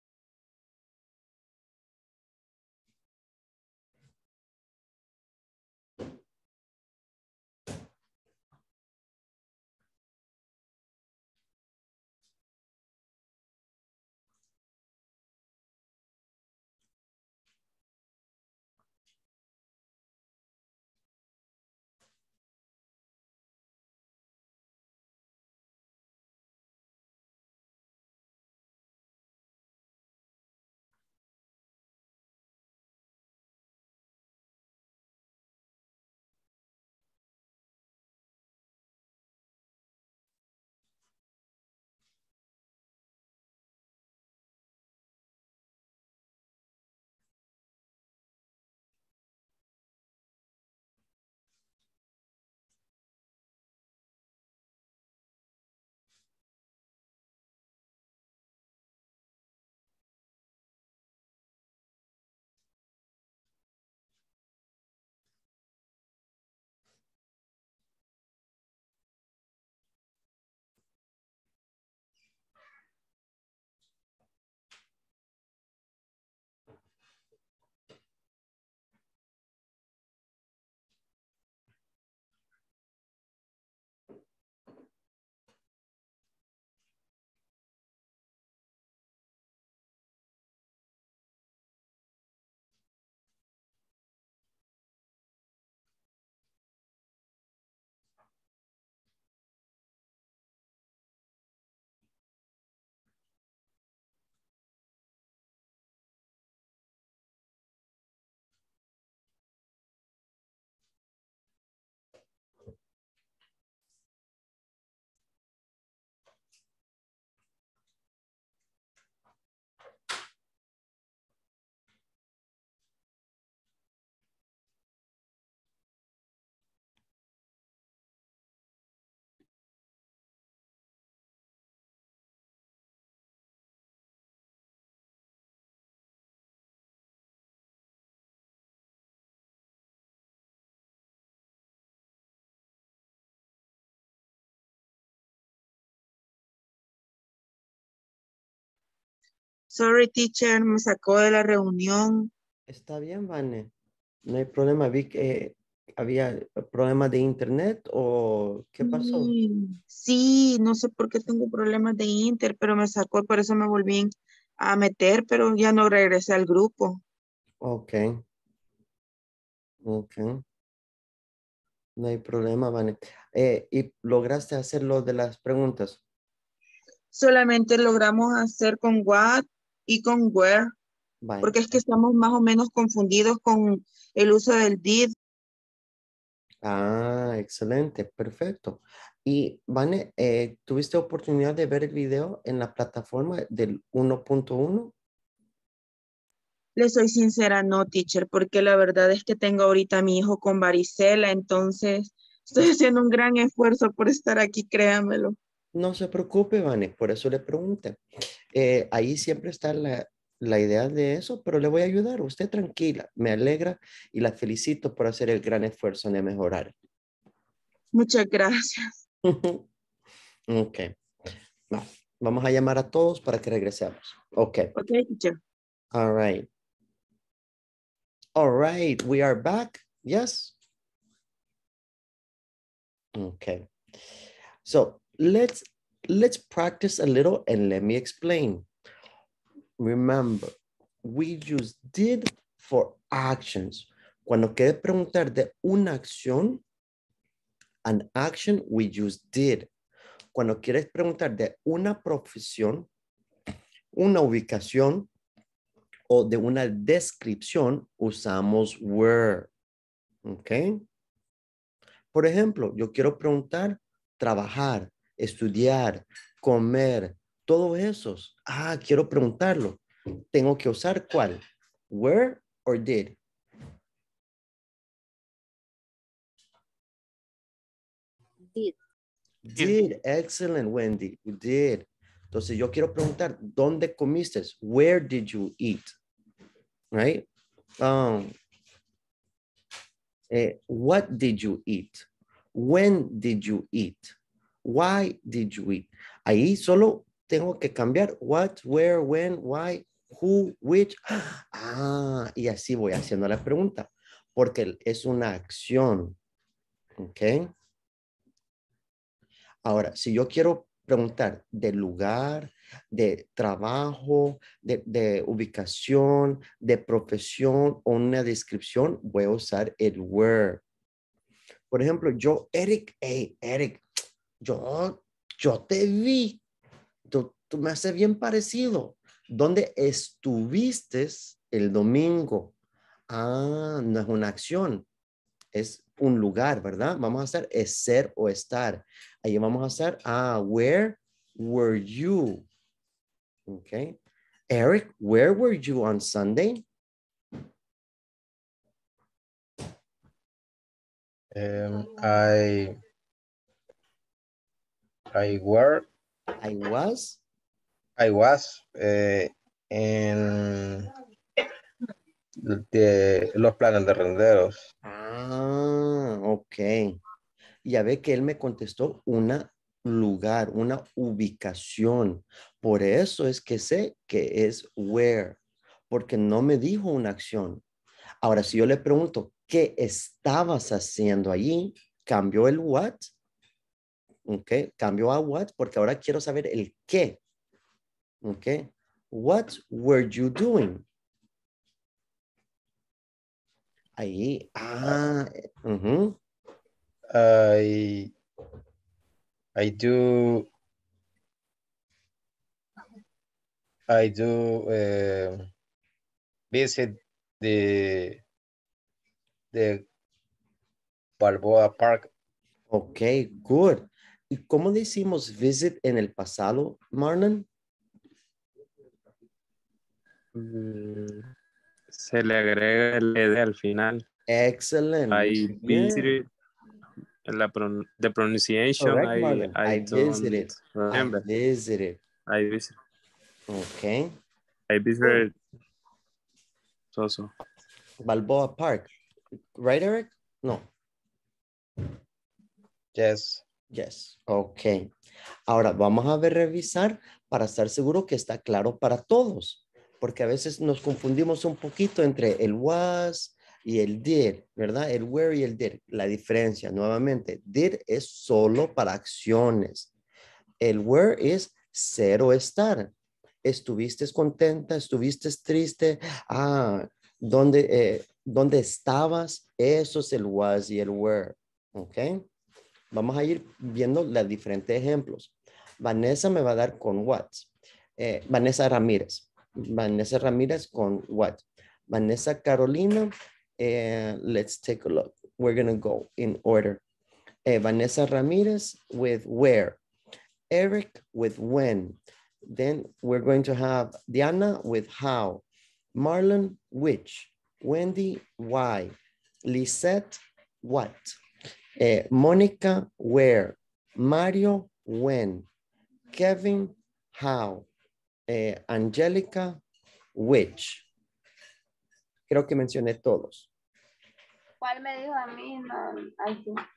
Sorry, teacher, me sacó de la reunión. Está bien, Vane. No hay problema. Vi que había problemas de internet o qué pasó. Sí, sí, no sé por qué tengo problemas de inter, pero me sacó, por eso me volví a meter, pero ya no regresé al grupo. Ok. Ok. No hay problema, Vane. Eh, ¿Y lograste hacer lo de las preguntas? Solamente logramos hacer con what y con where. Porque es que estamos más o menos confundidos con el uso del did. Ah, excelente, perfecto. Y, Vane, eh, ¿tuviste oportunidad de ver el video en la plataforma del 1.1? Le soy sincera, no, teacher, porque la verdad es que tengo ahorita a mi hijo con varicela, entonces estoy haciendo un gran esfuerzo por estar aquí, créamelo. No se preocupe, Vane, por eso le pregunté. Eh, ahí siempre está la, la idea de eso, pero le voy a ayudar. Usted tranquila, me alegra y la felicito por hacer el gran esfuerzo de mejorar. Muchas gracias. ok. Va, Vamos a llamar a todos para que regresemos. Ok. Ok, teacher. All right. All right, we are back. Yes. Okay. So let's let's practice a little and let me explain. Remember, we use did for actions. Cuando quiere preguntar de una acción, an action, we use did. Cuando quieres preguntar de una profesión, una ubicación o de una descripción, usamos were. ¿Ok? Por ejemplo, yo quiero preguntar trabajar, estudiar, comer, todos esos. Ah, quiero preguntarlo. Tengo que usar cuál? Where or did? Did. Did. Excellent, Wendy. You did. Entonces yo quiero preguntar, ¿dónde comiste? Where did you eat? Right? Um, eh, what did you eat? When did you eat? Why did you eat? Ahí solo tengo que cambiar what, where, when, why, who, which. Ah, y así voy haciendo la pregunta, porque es una acción. ¿Ok? Ahora, si yo quiero preguntar de lugar, de trabajo, de, de, ubicación, de profesión o una descripción, voy a usar el where. Por ejemplo, yo, Eric, hey, Eric, yo, yo te vi, tú, tú me haces bien parecido. ¿Dónde estuviste el domingo? Ah, no es una acción, es un lugar, ¿verdad? Vamos a hacer es ser o estar. Ahí vamos a hacer, ah, where were you? Okay. Eric, where were you on Sunday? Um, I I were I was I was uh, en de los planes de renderos. Ah, ok. Ya ve que él me contestó una lugar, una ubicación. Por eso es que sé que es where, porque no me dijo una acción. Ahora, si yo le pregunto, ¿qué estabas haciendo allí? Cambió el what. Ok, cambió a what porque ahora quiero saber el qué. Ok, what were you doing? Ahí, ah, uh -huh. I I do I do uh, visit the the Balboa Park. Ok, good. ¿Y cómo decimos visit en el pasado, Marlon? Mm, se le agrega el ed al final. Excellent. I visited la pron the pronunciation Correct, I, Marlon. I, I don't visited. remember. I visited. I visited. Okay. I visited. Balboa Park. Right, Eric? No. Yes. Yes. Ok. Ahora vamos a ver, revisar para estar seguro que está claro para todos. Porque a veces nos confundimos un poquito entre el was y el did, ¿verdad? El where y el did. La diferencia, nuevamente, did es solo para acciones. El where es ser o estar. Estuviste contenta, estuviste triste. Ah, ¿dónde, eh, ¿dónde estabas? Eso es el was y el where. ¿Ok? Vamos a ir viendo los diferentes ejemplos. Vanessa me va a dar con what. Eh, Vanessa Ramírez. Vanessa Ramirez con what? Vanessa Carolina, and let's take a look. We're gonna go in order. Eh, Vanessa Ramirez with where? Eric with when. Then we're going to have Diana with how. Marlon, which. Wendy, why. Lisette, what. Eh, Monica, where. Mario, when. Kevin, how. Eh, Angelica, which. Creo que mencioné todos. ¿Cuál me dijo a mí? No, ay.